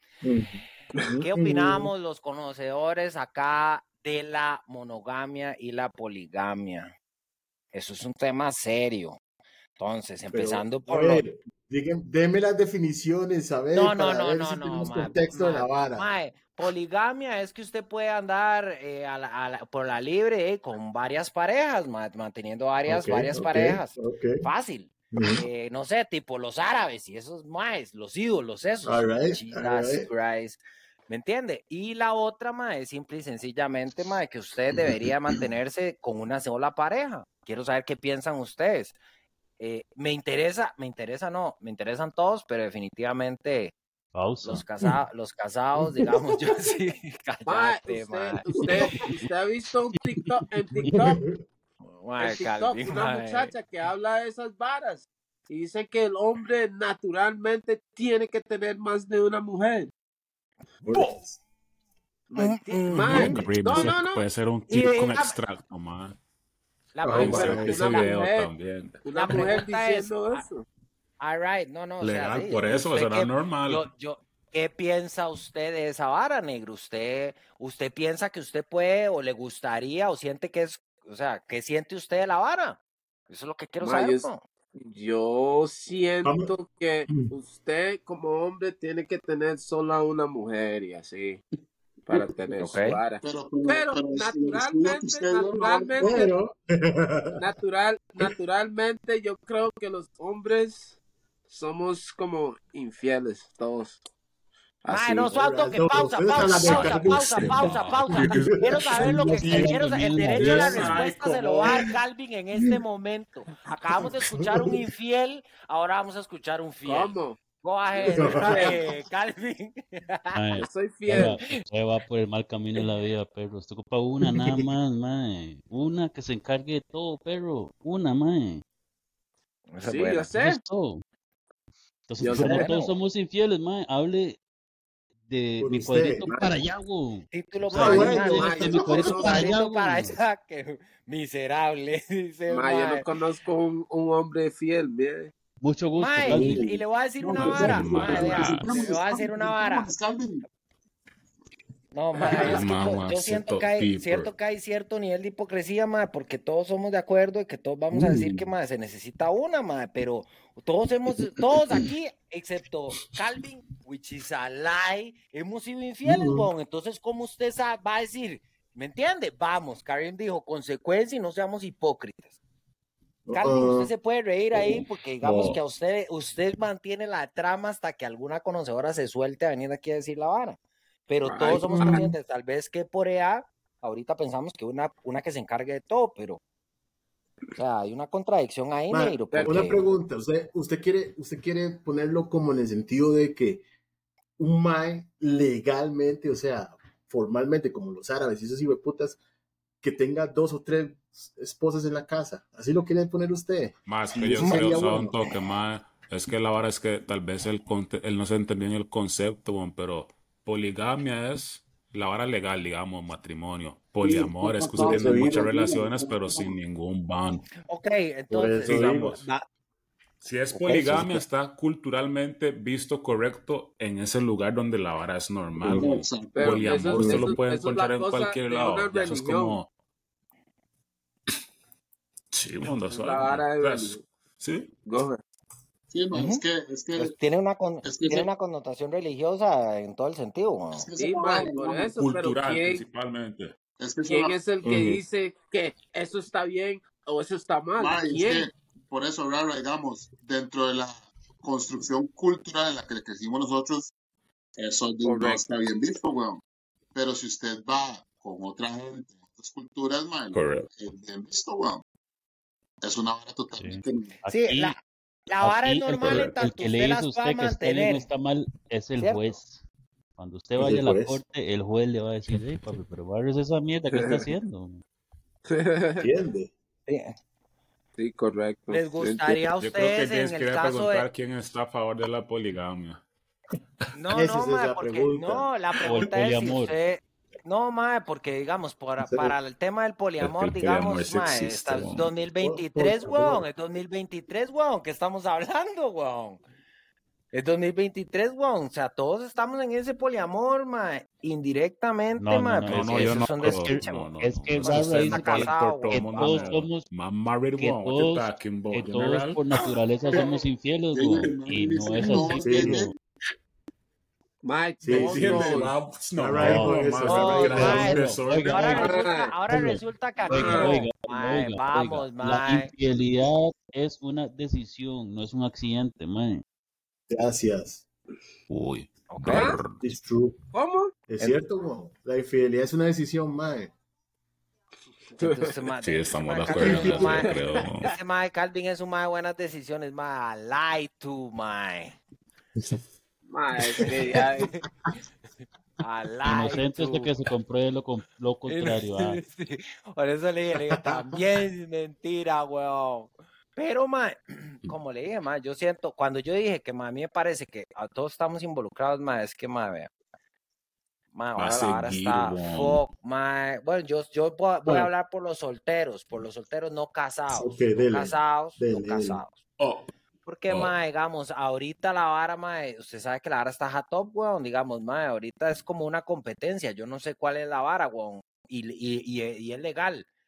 ¿Qué opinamos los conocedores acá de la monogamia y la poligamia? Eso es un tema serio. Entonces, empezando por lo... deme las definiciones, a ver. No, no, no, no, no. contexto de la vara. Poligamia es que usted puede andar eh, por la libre eh, con varias parejas, manteniendo varias, varias parejas. Fácil. Eh, no sé, tipo los árabes y esos más, los ídolos, esos. ¿Me entiende? Y la otra, ma, es simple y sencillamente, ma, que usted debería mantenerse con una sola pareja. Quiero saber qué piensan ustedes. Me interesa, me interesa, no, me interesan todos, pero definitivamente los, casados, los casados, digamos, yo sí, cállate, usted, usted, ha visto un TikTok, en TikTok, en TikTok una muchacha que habla de esas varas y dice que el hombre naturalmente tiene que tener más de una mujer. Man, no, no, no. Puede ser un tip con extracto, man. La mujer, ese video también. Una mujer diciendo eso. All right, no, no. Legal, o sea, por eso será normal. Yo, ¿Qué piensa usted de esa vara, negro? ¿Usted, ¿Usted piensa que usted puede o le gustaría o siente que es, o sea, ¿qué siente usted de la vara? Eso es lo que quiero saber. Yo siento que usted como hombre tiene que tener sola una mujer y así para tener su vara. Pero, naturalmente, naturalmente, natural, naturalmente yo creo que los hombres somos como infieles todos. Ay, no, suelto que pausa, pausa, pausa, pausa, pausa, pausa. Quiero saber lo que quiero El derecho a la respuesta se lo va a dar Calvin en este momento. Acabamos de escuchar un infiel, ahora vamos a escuchar un fiel. ¿Cómo? Coge, Calvin. Yo soy fiel. Se va por el mal camino de la vida, perro. Usted ocupa una nada más, mae. Una que se encargue de todo, perro. Una, mae. Sí, yo sé. Entonces, todos somos infieles, mae. Hable de mi cuadrito para allá, güey. Título para allá, de mi cuadrito para allá, que miserable. Dice, ma, yo no conozco un, un hombre fiel, bien. Mucho gusto. Ma, y, y, le voy a decir una vara. Ma, le voy a decir una vara. No, ma, es que yo siento que, hay, cierto que hay cierto nivel de hipocresía, ma, porque todos somos de acuerdo y que todos vamos a decir que ma, se necesita una, ma, pero todos hemos, todos aquí, excepto Calvin, which is a lie, hemos sido infieles, bon. Entonces, ¿cómo usted va a decir? ¿Me entiende? Vamos, Karim dijo, consecuencia y no seamos hipócritas. Calvin, usted se puede reír ahí porque digamos que a usted, usted mantiene la trama hasta que alguna conocedora se suelte a venir aquí a decir la vara. Pero todos somos conscientes, tal vez que por EA, ahorita pensamos que una, una que se encargue de todo, pero o sea, hay una contradicción ahí, negro. Una pregunta, usted, usted, quiere, usted quiere ponerlo como en el sentido de que un MAE legalmente, o sea, formalmente, como los árabes y esos putas, que tenga dos o tres esposas en la casa. ¿Así lo quiere poner usted? Más que yo creo, un toque, MAE. Es que la verdad es que tal vez él, él no se entendió en el concepto, pero poligamia es la vara legal, digamos, matrimonio. Poliamor es que usted tiene muchas relaciones, pero sin ningún ban. Ok, entonces, digamos, si es poligamia, está culturalmente visto correcto en ese lugar donde la vara es normal. Poliamor usted lo puede encontrar en cualquier lado. Eso es como. Sí, mundo, es. Sí. Sí, es que, es que pues tiene, una tiene una connotación religiosa en todo el sentido. sí, por eso, cultural principalmente. ¿Quién es el que dice que eso está bien o eso está mal? ¿Quién? por eso, raro, digamos, dentro de la construcción cultural en la que crecimos nosotros, eso no está bien visto, weón. Pero si usted va con otra gente, otras culturas, man, es bien visto, weón. Es una hora totalmente. Sí, la, la vara es normal en tanto el que le dice usted que está bien está mal es el juez. Cuando usted vaya a la corte, el juez le va a decir, hey, papi, pero Barrio es esa mierda que está haciendo. ¿Entiende? Sí. correcto. ¿Les gustaría a ustedes en el caso de... quién está a favor de la poligamia? No, no, ma, porque no, la pregunta es si usted, No, mae, porque digamos, para, para el tema del poliamor, digamos, mae, está 2023, weón, es 2023, weón, que estamos hablando, weón. Es 2023, weón. O sea, todos estamos en ese poliamor, ma. Indirectamente, no, ma. No, no, no, yo no, son de no, no, Es es que todos somos. Que todos, que todos por naturaleza somos infieles, weón. Y no es así, Mike, sí, sí, no, ahora resulta que vamos, Mike. La infidelidad es una decisión, no es un accidente, Mike. Gracias. Uy. Okay. It's true. ¿Cómo? Es cierto, bro. La infidelidad es una decisión, mae. sí, estamos de acuerdo. Ese mae Calvin es un mae de buenas decisiones, mae. Lie to, mae. Mae, que ya... Inocente hasta que se compruebe lo, lo contrario. Ah. Sí, Por eso le dije, le dije también es mentira, weón. Pero, ma, como le dije, ma, yo siento, cuando yo dije que ma, a mí me parece que a todos estamos involucrados, ma, es que, ma, vea. Ma, ahora, ahora está fuck, ma. Bueno, yo, yo voy, a hablar por los solteros, por los solteros no casados. no casados, no casados. Oh. Porque, oh. ma, digamos, ahorita la vara, ma, usted sabe que la vara está a top, weón, digamos, ma, ahorita es como una competencia, yo no sé cuál es la vara, weón, y, y, y, y es legal.